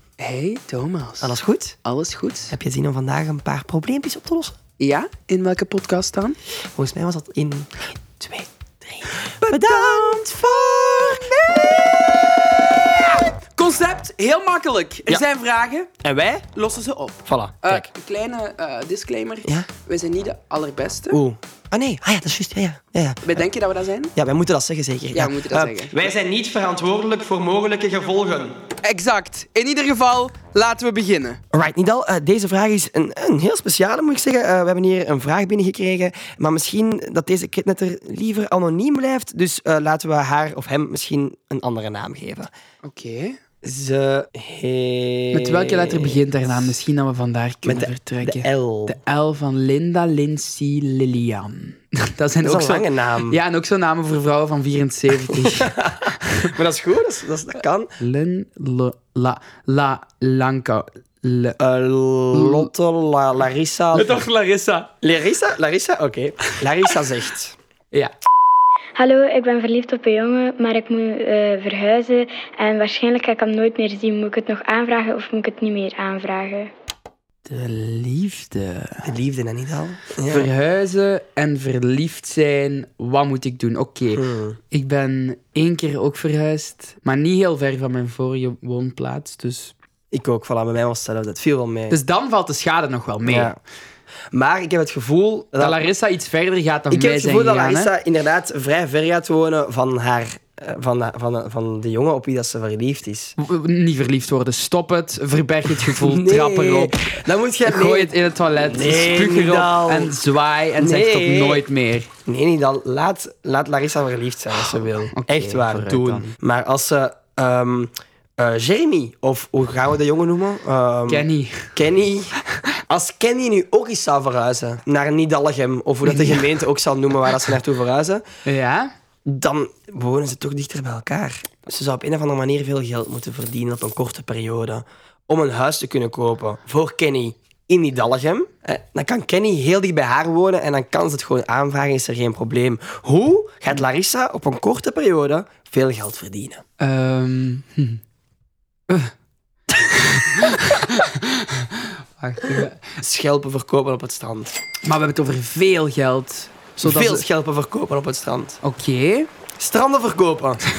Hey Thomas. alles goed? Alles goed? Heb je zin om vandaag een paar probleempjes op te lossen? Ja? In welke podcast dan? Volgens mij was dat in 1, 2, 3. Bedankt voor Concept, heel makkelijk. Er Ja. zijn vragen, En wij? lossen ze op. Voilà, Eh, kijk. een kleine eh, disclaimer. Ja? Wij zijn niet de allerbeste. Oeh. Ah nee, ah ja, dat is juist. Ja, ja, ja, ja. Wij denken dat we dat zijn. Ja, wij moeten dat zeggen zeker. Ja, we moeten dat Eh, zeggen. Wij zijn niet verantwoordelijk voor mogelijke gevolgen. Exact. In ieder geval, laten we beginnen. Alright, Nidal, eh, deze vraag is een, een heel speciale, moet ik zeggen. Eh, we hebben hier een vraag binnengekregen, maar misschien dat deze kidnetter liever anoniem blijft. Dus eh, laten we haar of hem misschien een andere naam geven. Oké. Ze heet... Met welke letter begint haar naam? Misschien dat we vandaar kunnen de- vertrekken. de L. De L van Linda, Lindsay, Lilian. Dat zijn Dat ook is zo- een lange naam. Ja, en ook zo'n namen voor vrouwen van 74. Maar dat is goed, dat, is- dat, is- dat kan. Len, lo, la, la, lanka, le- Eh, Lotte, La- Larissa... Toch Larissa. Larissa? Larissa? Oké. Larissa zegt... Ja. Hallo, ik ben verliefd op een jongen, maar ik moet eh, verhuizen. En waarschijnlijk ga ik hem nooit meer zien. Moet ik het nog aanvragen of moet ik het niet meer aanvragen? De liefde. De liefde, hè, Nidal? Ja. Verhuizen en verliefd zijn, wat moet ik doen? Oké, Hmm. ik ben één keer ook verhuisd, maar niet heel ver van mijn vorige woonplaats. Dus, Ik ook, voilà, bij mij was hetzelfde. Het viel wel mee. dus dan valt de schade nog wel mee. Ja. Maar ik heb het gevoel... Dat Larissa iets verder gaat dan Ik mij heb het zijn gevoel dat gegaan, hè. Larissa inderdaad vrij ver gaat wonen van haar... eh, Van, van, van de jongen op wie dat ze verliefd is. W- Niet verliefd worden, stop het, verberg het gevoel, trap erop. Dan moet jij... Gooi het in het toilet, Nee, spuug erop Nidal. en zwaai en zeg Nee. tot nooit meer. Nee, niet dan. Laat, laat Larissa verliefd zijn als ze wil. Oh, oké, Echt waar, vooruit doen. dan. Maar als ze... ehm, eh, Jamie, of hoe gaan we de jongen noemen? Ehm, Kenny, Kenny. Als Kenny nu ook eens zou verhuizen naar Nidallegem, of hoe dat de gemeente ook zal noemen waar dat ze naartoe verhuizen, ja? dan wonen ze toch dichter bij elkaar. Ze zou op een of andere manier veel geld moeten verdienen op een korte periode om een huis te kunnen kopen voor Kenny in Nidallegem. Eh, Dan kan Kenny heel dicht bij haar wonen en dan kan ze het gewoon aanvragen, is er geen probleem. Hoe gaat Larissa op een korte periode veel geld verdienen? Ehm hm. Eh. Wacht, eh, Schelpen verkopen op het strand. maar we hebben het over veel geld. Zodat veel ze- schelpen verkopen op het strand. Oké. Stranden verkopen.